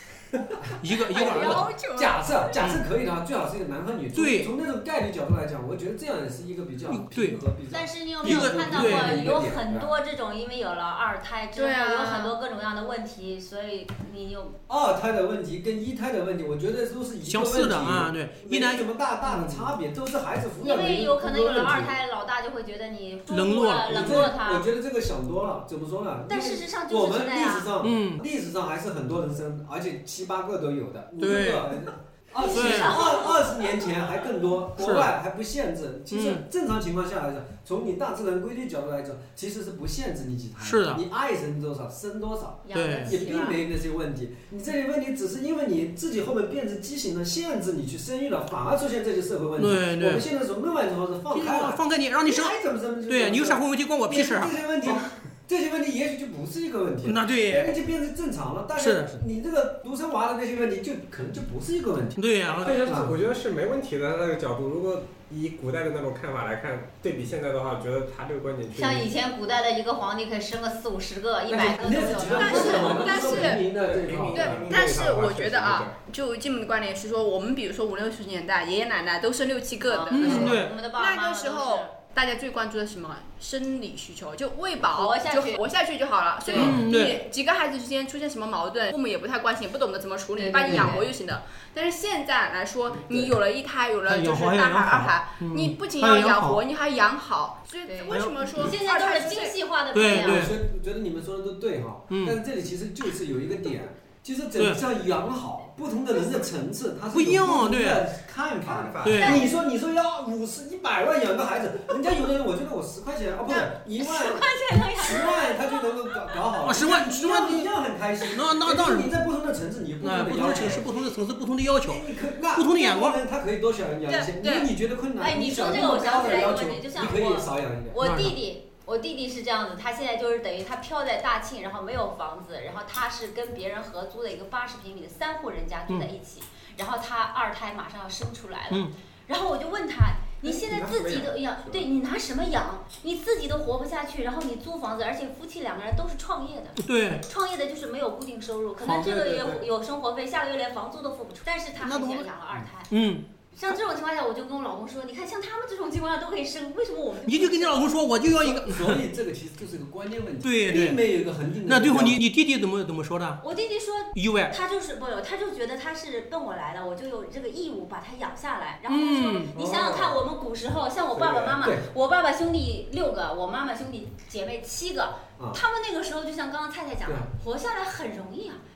一个一还个有儿子，要求啊，假设假设可以的话，最好是一个男和女。从嗯对从那种概率角度来讲，我觉得这样也是一个比较嗯对平和比较但。是你有没一有个看到对过一个有点很啊多这种，因为有了二胎之后，对啊有很多各种各样的问题，所以你有二胎的问题跟一胎的问题，我觉得都是一个相问题。似的啊，对，一没男什么大大的差别，都是孩子抚因养的为一有个可问能题。有了二胎，老大就会觉得你忽冷略落了我冷这落我他，觉得这个想多了，怎么说呢？但事实上我就是们这历史样。上，嗯，历史上还是很多人生，而且七八个都有的，五六对 个。二十对二二十年前还更多，是国外还不限制。其实嗯正常情况下来讲，从你大自然规律角度来讲，其实是不限制你几胎。是的你爱生多少生多少，养得对也起并了没那些问题。你这些问题只是因为你自己后面变成畸形了，限制你去生育了，反而出现这些社会问题。对我们对，现在从另外一种方式放开了，放开你，让你生，爱怎么生就怎对么你有生啥婚问题关我屁事啊，这些问题，这些问题也许就不是一个问题了，那对。那就变成正常了。但是的是你这个独生娃的那些问题，就可能就不是一个问题。对啊呀、但啊是我觉得是没问题的那个角度，如果以古代的那种看法来看，对比现在的话，我觉得他这个观点确像实以前古代的一个皇帝可以生个四五十个、一但百是个你都有那是极端呢。部但是分我们但说是平民的这一平民套的对嗯，但是我觉得嗯啊，就进门的观点是说，我们比如说五六十年代，爷爷奶奶都生六七个的，嗯对我们的爸爸妈那妈个都时是候大家最关注的是什么？生理需求，就喂饱，活下就去活下去就好了。所以嗯你对几个孩子之间出现什么矛盾，父母也不太关心，也不懂得怎么处对理，对把你养对活就行了。但是现在来说，你对有了一胎，有了养就是活还大要孩养二好孩，嗯你不仅还要要养养好活，你还养好。所以对为什么说现在都二胎是之精内细化的对培养对我，觉得觉得你们说的都对哈，嗯但是这里其实就是有一个点，其实整项养好，不同的人的层次，他是不一样有对的看法看的。法对你说你说要五十一百万养个孩子，人家有的人我觉得我十块钱啊，不是一万十万他就能够搞搞好啊，了。十万十万你一样很开心。那那当然你在不同的层次，你有不那同的不要同的求城。市、不同的层次、不同的要求，你可那不同的眼光，他可以多想养一些。如对果你觉得困难，哎你说想这那个么我想高起的来一个要问求，题就像你可以少养一点。我弟弟，我弟弟是这样子，他现在就是等于他飘在大庆，然后没有房子，然后他是跟别人合租的一个八十平米的三户人家住在一嗯起，然后他二胎马上要生出来了，嗯然后我就问他。你现在你拿自己什么都养，对你拿什么养？你自己都活不下去，然后你租房子，而且夫妻两个人都是创业的，对，创业的就是没有固定收入，可能房这个月对对有生活费，下个月连房租都付不出，但是他还那是怎么养了二胎。嗯，像这种情况下，我就跟我老公说，你看像他们这种情况下都可以生，为什么我们你就跟你老公说，我就要一个，所以这个其实就是一个关键问题，对对。并没有一个恒定的目标。那最后你你弟弟怎么怎么说的？我弟弟说意外，他就是不有，他就觉得他是奔我来的，我就有这个义务把他养下来。然后他说，嗯你想想看，我们古时候，像我爸爸妈妈对，我爸爸兄弟六个，我妈妈兄弟姐妹七个，嗯他们那个时候就像刚刚菜菜讲的，活下来很容易啊，